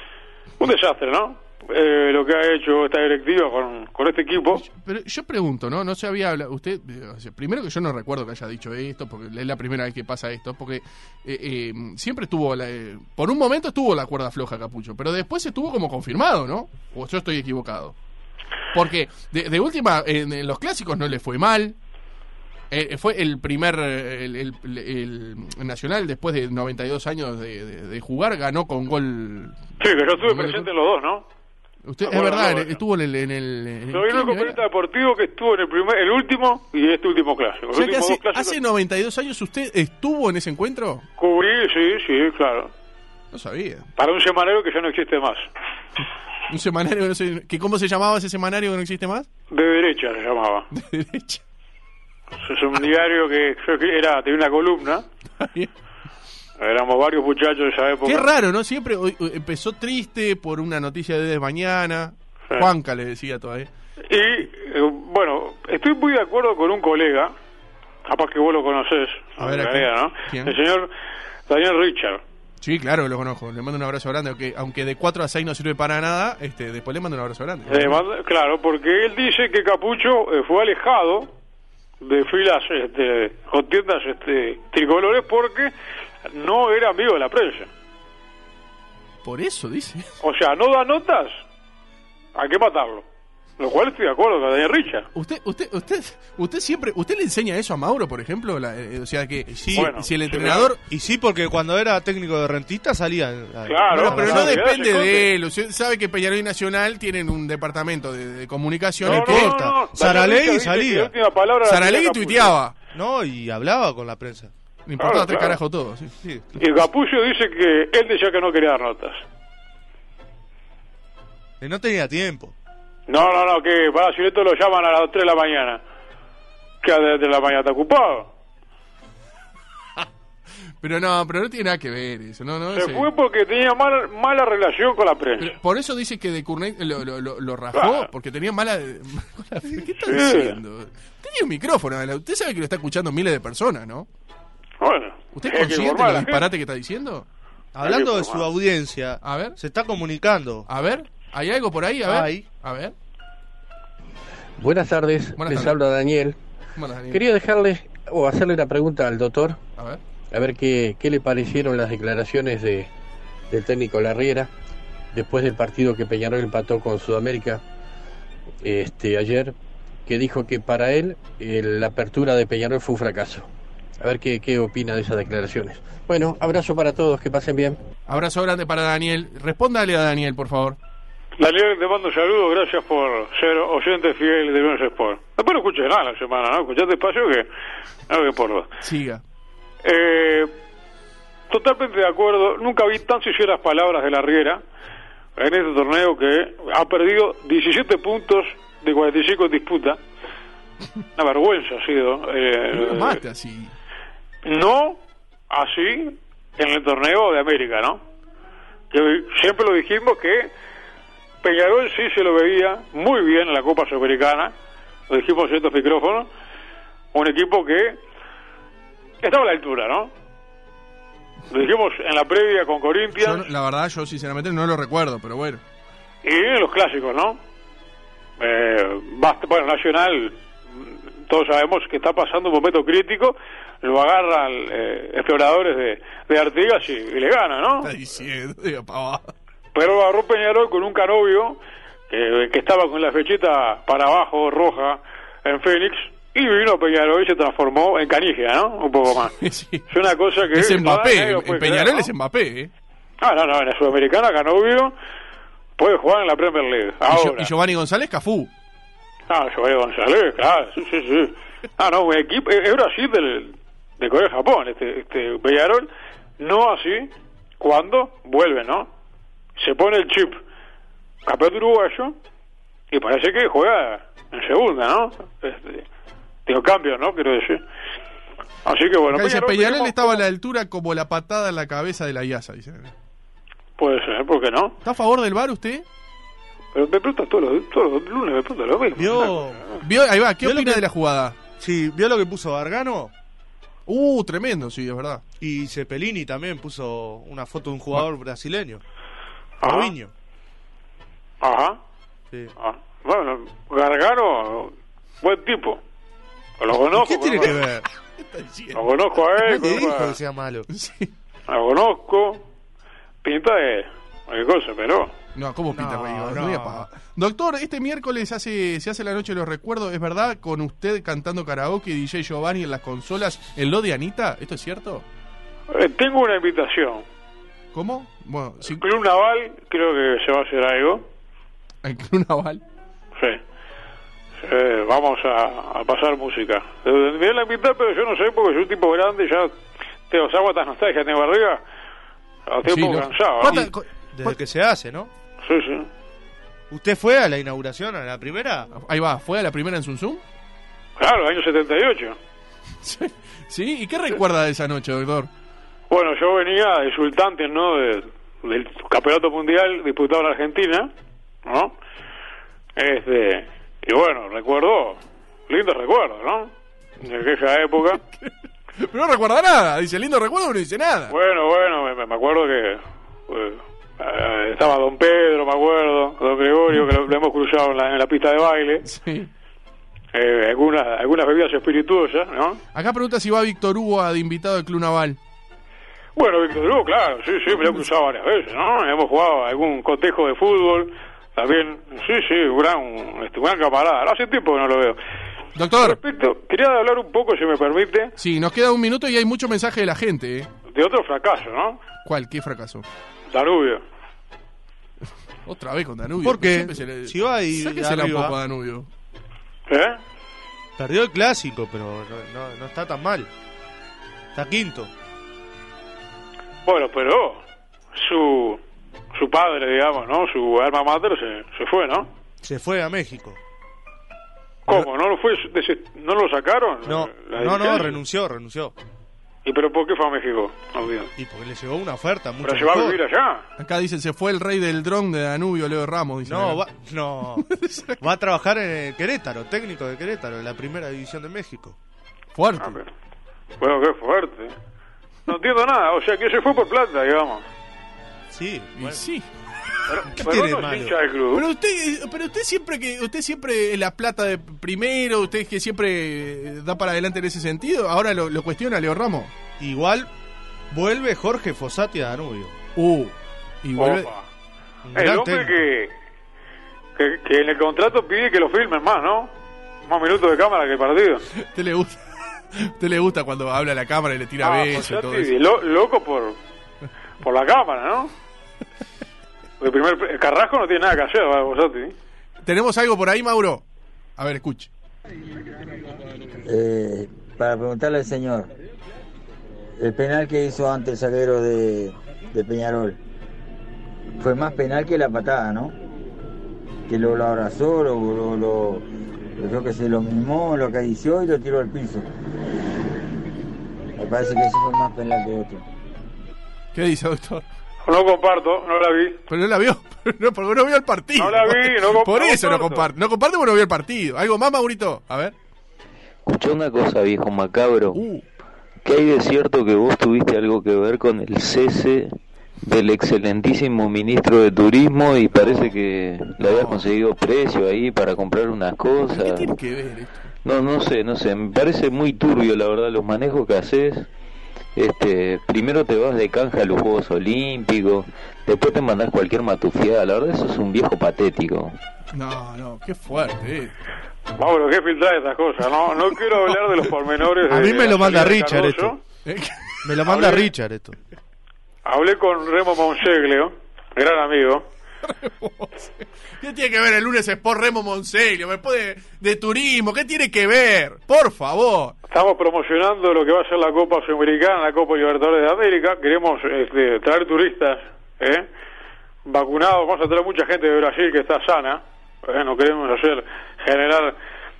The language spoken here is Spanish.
Un desastre, ¿no? Eh, lo que ha hecho esta directiva con, con este equipo. Pero yo pregunto, ¿no? No se había hablado. Usted, eh, o sea, primero que yo no recuerdo que haya dicho esto, porque es la primera vez que pasa esto, porque eh, eh, siempre estuvo. la- eh, por un momento estuvo la cuerda floja Capucho, pero después estuvo como confirmado, ¿no? O yo estoy equivocado. Porque de, de última, en, en los clásicos no le fue mal. Eh, fue el primer. eh, El, el- el Nacional, después de 92 años de, de- de jugar, ganó con gol. Sí, que yo estuve presente en los dos, ¿no? Usted, Ah, Bueno, es verdad, bueno. estuvo en el. En el, en el- Soy el único periodista deportivo que estuvo en el primer, el último y este último clásico. O Los sea que últimos hace, dos clásicos hace 92 años usted estuvo en ese encuentro. Cubrí, sí, sí, claro. No sabía. Para un semanario que ya no existe más. Un semanario que no sé. Que ¿Cómo se llamaba ese semanario que no existe más? De derecha se llamaba. De derecha. Es un diario que yo que era, tenía una columna. Qué Éramos varios muchachos de esa época. raro, ¿no? Siempre hoy- hoy empezó triste por una noticia de desde mañana. Sí. Juanca le decía todavía. Y eh, bueno, estoy muy de acuerdo con un colega, capaz que vos lo conocés, A ver, en ¿a realidad, quién? ¿no? ¿Quién? el señor Daniel Richard. Sí, claro, que lo conozco. Le mando un abrazo grande. Aunque, aunque de 4 a 6 no sirve para nada, este, después le mando un abrazo grande. Eh, manda- claro, porque él dice que Capucho eh, fue alejado de filas, este, contiendas este, tricolores porque no era amigo de la prensa. Por eso dice. O sea, no da notas, hay que matarlo. Lo cual estoy de acuerdo con Daniel Richard. Usted, usted, usted, usted siempre, usted le enseña eso a Mauro, por ejemplo, La- eh, o sea que si, Bueno, si el sí, entrenador Y sí, porque cuando era técnico de rentista salía. eh, Claro, No, pero no Claro, depende gracias, de él. Usted sabe que Peñarol y Nacional tienen un departamento de, de comunicación. No, que no, importa. Saralegui Daniel Richard dice salía. que la última palabra la Saralegui tenía Capucho. tuiteaba. No, y hablaba con la prensa. Le importaba Claro, tres claro. carajos todo. sí. Sí. Y Capullo dice que él decía que no quería dar notas. Y Eh, No tenía tiempo. No, no, no, que para si esto lo llaman a las 3 de la mañana. Que a las 3 de la mañana está ocupado. Pero no, pero no tiene nada que ver eso. No, no, Se ese- fue porque tenía mal- mala relación con la prensa. Pero por eso dice que de Cournet lo, lo, lo- lo rajó Claro. porque tenía mala. ¿Qué está Sí. diciendo? Tenía un micrófono. Adela. Usted sabe que lo está escuchando miles de personas, ¿no? Bueno, ¿Usted hay es que consciente informar a del la disparate que está diciendo? Hablando de Ahí, su pues, audiencia, A ver. Ah. se está comunicando. A ver, ¿hay algo por ahí? A ver. Ahí. A ver. Buenas tardes, Buenas les tardes. habla Daniel. Bueno, Daniel, Quería dejarle o hacerle una pregunta al doctor, A ver. a ver qué, qué le parecieron las declaraciones de, del técnico Larriera después del partido que Peñarol empató con Sudamérica este, ayer, que dijo que para él eh, la apertura de Peñarol fue un fracaso. A ver qué, qué opina de esas declaraciones. Bueno, abrazo para todos, que pasen bien. Abrazo grande para Daniel. Respóndale a Daniel, por favor. Daniel, te mando un saludo, gracias por ser oyente fiel de Lunes Sport. Después no escuches nada la semana, ¿no? Escuchate espacio que... No, que por dos. Siga. Eh, totalmente de acuerdo. Nunca vi tan sinceras palabras de la Riera en este torneo que ha perdido 17 puntos de 45 en disputa. Una vergüenza ha sido. eh, No lo mate así. no así en el torneo de América, ¿no? Que siempre lo dijimos que Peñarol sí se lo veía muy bien en la Copa Sudamericana, lo dijimos en estos micrófonos, un equipo que estaba a la altura, ¿no? Lo dijimos en la previa con Yo, Corinthians la verdad, yo sinceramente no lo recuerdo, pero bueno. y en los clásicos, ¿no? Eh, basta- bueno, Nacional, mm, todos sabemos que está pasando un momento crítico, lo agarran eh, exploradores de, de Artigas y, y le gana, ¿no? Está diciendo, diga, pavada. Pero lo agarró Peñarol con un canovio que, que estaba con la flechita para abajo, roja, en Fénix y vino Peñarol y se transformó en Canigia, ¿no? Un poco más. Sí. Es una cosa que... Es Ah, Mbappé. nadie lo En puede Peñarol creer, ¿no? es Mbappé. ¿eh? Ah, no, no, en la Sudamericana ganó Vigo, puede jugar en la Premier League. Y Gio- Ahora. Y Giovanni González Cafú. Ah, Joel González, claro, sí, sí, sí. Ah, no, un equipo, es Brasil del, de Corea y Japón, este, este Peñarol, no así, cuando vuelve, ¿no? Se pone el chip, campeón uruguayo, y parece que juega en segunda, ¿no? Este, digo, cambio, ¿no? Quiero decir. Así que bueno, Acá dice, Peñarol veremos estaba a cómo- la altura como la patada en la cabeza de la IASA, dice. Puede ser, ¿por qué no? ¿Está a favor del bar usted? Pero me preguntas todos los, todos los lunes, me preguntas lo mismo. ¿Vio? Vio- Ahí va, ¿qué Yo lo opina que- de la jugada? Sí, ¿vio lo que puso Gargano? Uh, tremendo, sí, es verdad. Y Cepelini también puso una foto de un jugador brasileño. Ah. Ajá. Robinho. Ajá. Sí. Ah, bueno, Gargano, buen tipo. Lo conozco. ¿Qué tiene que conozco- ver? Lo conozco a él, Nadie dijo conozco que sea malo. Sí. a- lo conozco. Pinta de. ¿Qué cosa? Pero. No, ¿cómo pinta, No, güey? No, no. voy a pagar. Doctor, este miércoles hace, se hace la noche de los recuerdos, ¿es verdad? Con usted cantando karaoke, DJ Giovanni en las consolas, en lo de Anita, ¿esto es cierto? eh, tengo una invitación. ¿Cómo? Bueno, sí, Club Naval, creo que se va a hacer algo. en Club Naval. Sí. Eh, vamos a, a pasar música. Eh, Me voy a invitar, pero yo no sé, porque soy un tipo grande, ya tengo esa guatas nostalgia, tengo arriba. Los Sí, tiempos ¿no? cansados. ¿Cuánta- ¿no? cu- Desde que se hace, ¿no? Sí, sí. ¿Usted fue a la inauguración, a la primera? Ahí va, ¿fue a la primera en Sun Zoom? Claro, año 78. Sí. ¿Sí? ¿Y qué recuerda de esa noche, doctor? Bueno, yo venía de Sultantes, ¿no? De- del campeonato mundial disputado en Argentina, ¿no? Este, y bueno, recuerdo, lindos recuerdos, ¿no? De aquella época. Pero no recuerda nada, dice lindo recuerdo, pero no dice nada. Bueno, bueno, me, me acuerdo que eh, eh, estaba Don Pedro, me acuerdo, Don Gregorio, que lo, lo hemos cruzado en la, en la pista de baile, Sí. eh, algunas, algunas bebidas espirituosas, ¿no? Acá pregunta si va Víctor Hugo a- de invitado de Club Naval. Bueno, Víctor Hugo, claro, sí, sí, me lo he cruzado varias veces, ¿no? Hemos jugado algún cotejo de fútbol, también, sí, sí, un gran, este, un gran camarada. Hace tiempo que no lo veo. Doctor, Respecto, quería hablar un poco, si me permite, sí, nos queda un minuto y hay mucho mensaje de la gente, ¿eh? de otro fracaso, ¿no? ¿Cuál? ¿Qué fracaso? Danubio. Otra vez con Danubio. ¿Por qué? Siempre se le- Si va y Sáquesela un arriba. poco a Danubio. ¿Eh? Perdió el clásico, pero no, no- no está tan mal. Está quinto. Bueno, pero su, su padre, digamos, ¿no? Su alma mater se, se fue, ¿no? Se fue a México. ¿Cómo? ¿No lo, fue, dese- ¿No lo sacaron? No, ¿La no, no, dirigencia? renunció, renunció. ¿Y pero por qué fue a México? No, bien. Y porque le llegó una oferta mucho ¿Pero se va a mejor. vivir allá? Acá dicen, se fue el rey del dron de Danubio, Leo Ramos. Dicen No, acá. va, no. va a trabajar en Querétaro, técnico de Querétaro, en la primera división de México. Fuerte. Ah, pero- Bueno, qué fuerte. No entiendo nada, o sea que se fue por plata, digamos. Sí, Y bueno. sí. Pero, ¿Qué pero tiene no de malo? es hincha del club. Pero usted, pero usted siempre que usted siempre la plata de primero, usted que siempre eh, da para adelante en ese sentido, ahora lo, lo cuestiona Leo Ramos. Igual vuelve Jorge Fossati a Danubio. Uh, y vuelve- Opa. Un El gran hombre técnico. que, que, que en el contrato pide que lo filmen más, ¿no? Más minutos de cámara que el partido. usted le gusta. usted le gusta cuando habla a la cámara y le tira Ah, besos y Fossati, todo eso. lo- loco por, por la cámara, ¿no? El primer el Carrasco no tiene nada que hacer, ¿verdad, Fossati? ¿Tenemos algo por ahí, Mauro? A ver, escuche. Eh, para preguntarle al señor, el penal que hizo ante el zaguero de, de Peñarol fue más penal que la patada, ¿no? Que lo, lo abrazó, lo, lo, lo- yo qué sé, lo mimó, lo acarició y lo tiró al piso. Me parece que eso fue más penal que otro. ¿Qué dice, doctor? No comparto, no la vi. Pero no la vio, pero no, porque no vio el partido. No la vi, no comp- Por no eso no comparto. comparte. No comparte porque no vio el partido. ¿Algo más, Maurito? A ver. Escuchá una cosa, viejo macabro. Uh, ¿Qué hay de cierto que vos tuviste algo que ver con el cese del excelentísimo ministro de Turismo y parece que le habías conseguido precio ahí para comprar unas ¿Qué cosas? tiene que ver esto? No, no sé, no sé. Me parece muy turbio, la verdad, los manejos que haces. Este, primero te vas de canja a los Juegos Olímpicos, después te mandás cualquier matufiada. La verdad, eso es un viejo patético. No, no, qué fuerte. eh. Mauro, qué filtrada estas cosas. No, no quiero hablar de los pormenores. A de mí me la lo manda salida de Richard Cardoso. esto. Me lo manda Hablé- Richard esto. Hablé con Remo Monseglio, gran amigo. ¿Qué tiene que ver el lunes Sport Remo Monseglio? ¿Me puede de turismo? ¿Qué tiene que ver? Por favor. Estamos promocionando lo que va a ser la Copa Sudamericana, la Copa Libertadores de América. Queremos este, traer turistas ¿eh? vacunados. Vamos a traer mucha gente de Brasil que está sana. ¿eh? No queremos hacer generar.